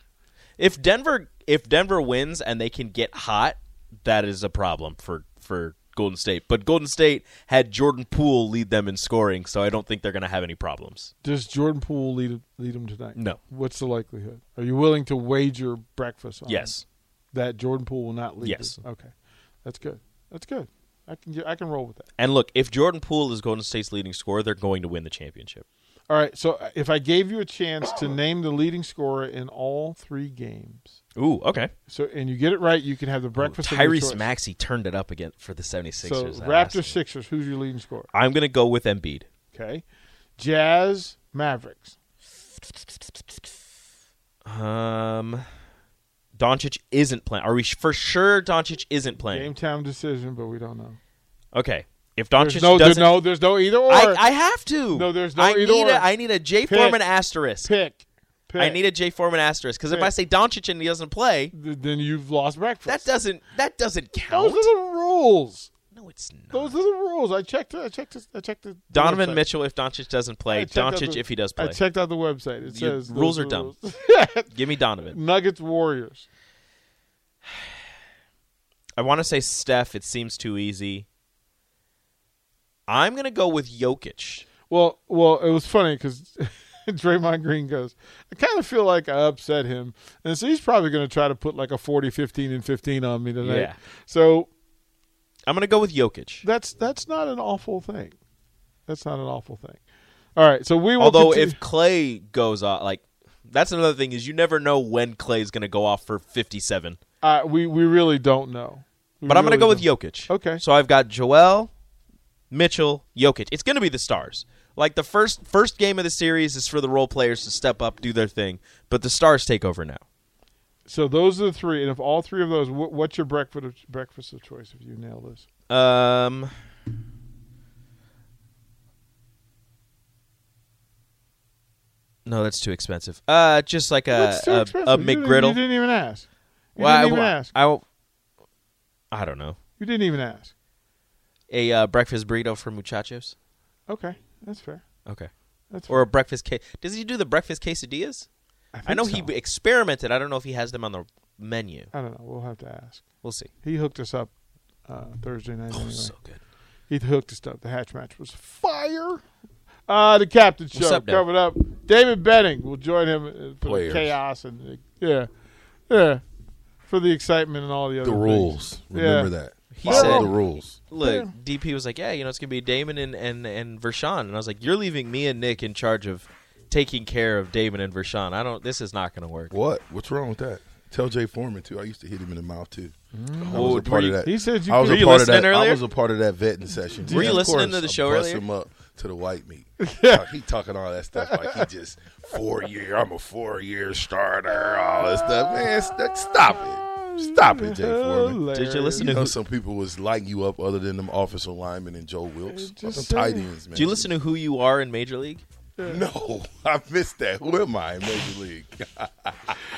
If Denver if Denver wins and they can get hot, that is a problem for for Golden State. But Golden State had Jordan Poole lead them in scoring, so I don't think they're going to have any problems. Does Jordan Poole lead lead them tonight? No. What's the likelihood? Are you willing to wager breakfast on Yes. that Jordan Poole will not lead? Yes. them? Okay, that's good. That's good. I can get, I can roll with that. And look, if Jordan Poole is Golden State's leading scorer, they're going to win the championship. All right. So uh, if I gave you a chance to name the leading scorer in all three games, Ooh, okay. so and you get it right, you can have the breakfast. of your Tyrese choice. Maxey turned it up again for the 76ers. So that last Raptors, game. Sixers. Who's your leading scorer? I'm going to go with Embiid. Okay. Jazz, Mavericks. Um Doncic isn't playing. Are we sh- for sure Doncic isn't playing? Game time decision, but we don't know. Okay. If There's Doncic no, there's doesn't no, there's no either or. I, I have to. No, there's no I either need or. a I need a J Pick. Foreman asterisk. pick, pick. I need a J Foreman asterisk cuz if Pick. I say Doncic and he doesn't play, Th- Then you've lost breakfast. that doesn't that doesn't Those count. are the rules. no, it's not. Those are the rules. I checked. I checked. this- I checked the Donovan website. Mitchell if Doncic doesn't I play, checked out Doncic the- if he does I play. checked out the website. It Your says rules those are dumb. rules. Give me Donovan. Nuggets Warriors. I want to say Steph. It seems too easy. I'm going to go with Jokic. Well, well, it was funny because Draymond Green goes, I kind of feel like I upset him, and so he's probably going to try to put like a 40, 15, and fifteen on me tonight. Yeah. So I'm going to go with Jokic. that's that's not an awful thing. That's not an awful thing. All right. So we will. Although continue- if Clay goes off, like that's another thing is you never know when Clay's going to go off for 57. uh, we we really don't know, We But I'm going really to go with don't. Jokic. Okay. So I've got Joel, Mitchell, Jokic. It's going to be the stars. Like the first first game of the series is for the role players to step up, do their thing, but the stars take over now. So those are the three, and if all three of those, what, what's your breakfast of, breakfast of choice if you nail this? Um, no, that's too expensive. Uh, just like a That's too a, a expensive. You didn't- You McGriddle. didn't even ask. You Well, didn't even I, ask. I, I don't know. you didn't even ask. A uh, breakfast burrito for muchachos. Okay, that's fair. Okay. That's Or a breakfast case. Does he do the breakfast quesadillas? I, think I know so. he experimented. I don't know if he has them on the menu. I don't know. We'll have to ask. We'll see. He hooked us up uh, Thursday night. anyway. Oh, So good. He hooked us up. The hatch match was fire. Uh, the captain show up, Dave? coming up. David Benning will join him uh, for Players. the chaos and the, yeah, yeah, for the excitement and all the other The things. rules. Remember Yeah. that. He Follow said- the rules. Look, DP was like, "Yeah, you know, it's gonna be Damon and and and Vershawn," and I was like, "You're leaving me and Nick in charge of taking care of Damon and Vershawn. I don't. This is not gonna work." What? What's wrong with that? Tell Jay Foreman too. I used to hit him in the mouth too. I Oh, was were a part you- of that. he said you I was could- a Were you part of that. listening I earlier? was a part of that vetting session. Were you Yeah, of listening to course, the I show bust earlier? him up to the white meat. Talk- he talking all that stuff like he just four year. I'm a four year starter. All this stuff, man. st- stop it. Stop it, Jay Foreman. Hilarious. Did you listen You to know who? some people was lighting you up other than them offensive linemen and Joe Wilkes. Just Some tight saying. ends, man. Do you listen to who you are in Major League? No, I missed that. Who am I in Major League?